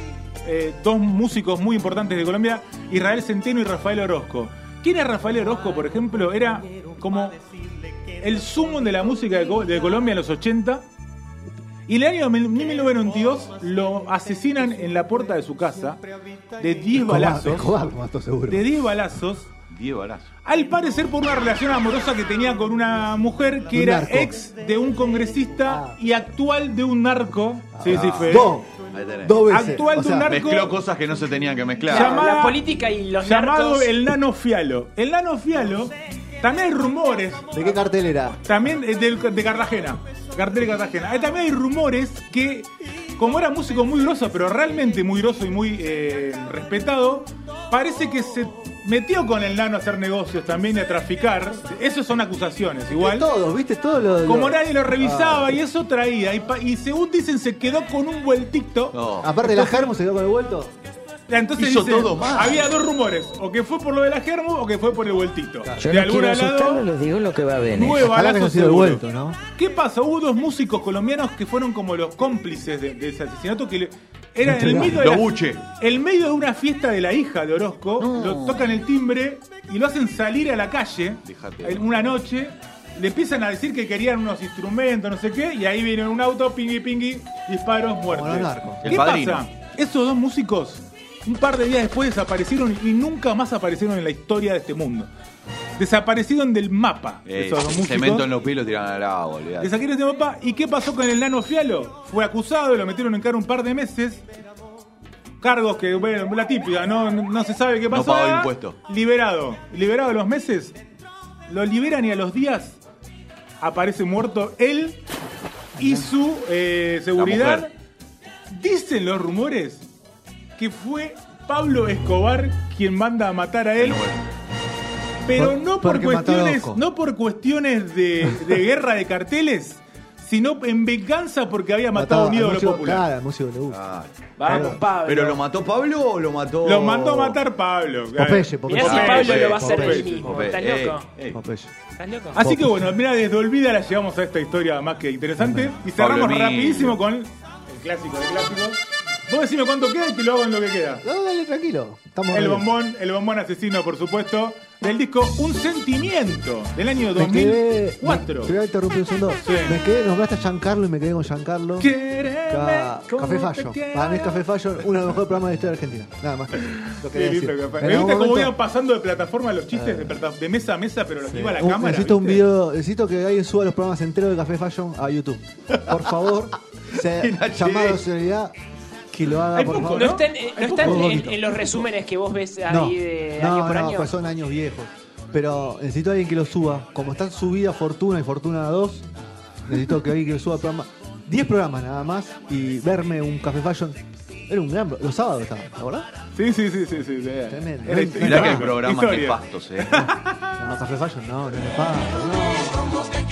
eh, dos músicos muy importantes de Colombia, Israel Centeno y Rafael Orozco. ¿Quién era Rafael Orozco, por ejemplo? Era como el sumo de la música de, Co- de Colombia en los 80. Y en el año mil- 1992 lo asesinan en la puerta de su casa de 10 balazos. Escobar, lo mató seguro. De 10 balazos. Diego Arazo. Al parecer por una relación amorosa que tenía con una mujer que Un era narco. Ah. ex de un congresista y actual de un narco. Sí, sí, Fede. Dos. Ahí tenés. Dos veces. Actual o de sea, un narco. Mezcló cosas que no se tenían que mezclar. Llamá- la política y los Llamado narcos. el Nano Fialo. El Nano Fialo, también hay rumores ¿De qué cartel era? También es del- de, Cartagena. Cartel de Cartagena. Ahí también hay rumores que, como era músico muy groso, pero realmente muy groso y muy eh, respetado, parece que se metió con el nano a hacer negocios también y a traficar. Esas son acusaciones, igual. Todos, ¿viste? Todos los. los- Como Ah. nadie Ah. lo revisaba y eso traía. Y, pa- y según dicen, se quedó con un vueltito. No. Aparte de la Germo se quedó con el vuelto. Entonces Hizo dice, todo mal. había dos rumores. O que fue por lo de la germo o que fue por el vueltito. Yo de no quiero alguna asustarlo, lado, les digo lo que va a venir. nueve Ojalá que no balazos sido el seguro. vuelto, ¿no? ¿Qué pasa? Hubo dos músicos colombianos que fueron como los cómplices de, de ese asesinato que le- eran en el medio de Lo la- buche. el medio de una fiesta de la hija de Orozco, lo tocan el timbre y lo hacen salir a la calle Fíjate. en una noche, le empiezan a decir que querían unos instrumentos, no sé qué, y ahí viene un auto, pingui pingui, disparos, Como los muertes. narcos. ¿Qué El padrino. pasa? Esos dos músicos un par de días después desaparecieron y nunca más aparecieron en la historia de este mundo. desaparecieron del mapa. Eh, esos dos músicos. cemento en los pies lo tiran al agua, Le olvidate. saqué este mapa. ¿Y qué pasó con el nano Fialo? Fue acusado, lo metieron en cara un par de meses. Cargos que, bueno, la típica, no, no se sabe qué No pasó. pagó impuesto. Liberado. Liberado a los meses. Lo liberan y a los días aparece muerto él y su eh, seguridad. mujer. Dicen los rumores que fue Pablo Escobar quien manda a matar a él. Pero Por- no por porque mató a cuestiones, Orozco. no por cuestiones de, de guerra de carteles, sino en venganza porque había matado a un ídolo músico, popular. Claro, al músico le gusta. Ah, Vamos, Pablo. ¿Pero lo mató Pablo o lo mató.? Lo mandó a matar Pablo. claro. Popeye, Popeye. Mirá si Popeye, Pablo lo va a hacer Popeye, él mismo. Popeye, ¿Estás eh, loco? eh. Popeye. ¿Estás loco? Así que bueno, mira, desde Olvida la llevamos a esta historia más que interesante. Y cerramos Pablo Emilio. rapidísimo con el clásico de clásicos. Vos decime cuánto queda y te lo hago en lo que queda. No, dale, tranquilo. Estamos El bien. bombón, el bombón asesino, por supuesto, del disco Un Sentimiento, del año Me quedé. me- 2004. Te voy a interrumpir un segundo. Me quedé, nombraste a Giancarlo y me quedé con Giancarlo. Quiereme Ca- como Café te Fallo. quiero. Para mí es Café Fallo, uno de los mejores programas de la historia de Argentina. Nada más. Lo Sí, quería listo, decir. capaz. En Me algún gusta cómo momento- iban pasando de plataforma los chistes de, plata- de mesa a mesa, pero los que iba a la Un- cámara. Uh, necesito un ¿viste? video, necesito que alguien suba los programas enteros de Café Fashion a YouTube. Por favor, se, En HD. llamado a seguridad que lo haga, Hay por poco, favor. No están, eh, no Hay están poco en, poquito. en los resúmenes que vos ves ahí No, de no, año por no, año. pues son años viejos. Pero necesito a alguien que lo suba. Como están subidas Fortuna y Fortuna 2, necesito que alguien que lo suba programa. 10 programas nada más y verme un Café Fashion. Era un gran. pro- Los sábados estaba, ¿te acordás? Sí, sí, sí, sí. sí, sí. Tremendo. Era Mirá Mirá que hay historia. programas Historia. nefastos, eh. No, Café Fashion no, no es nefasto,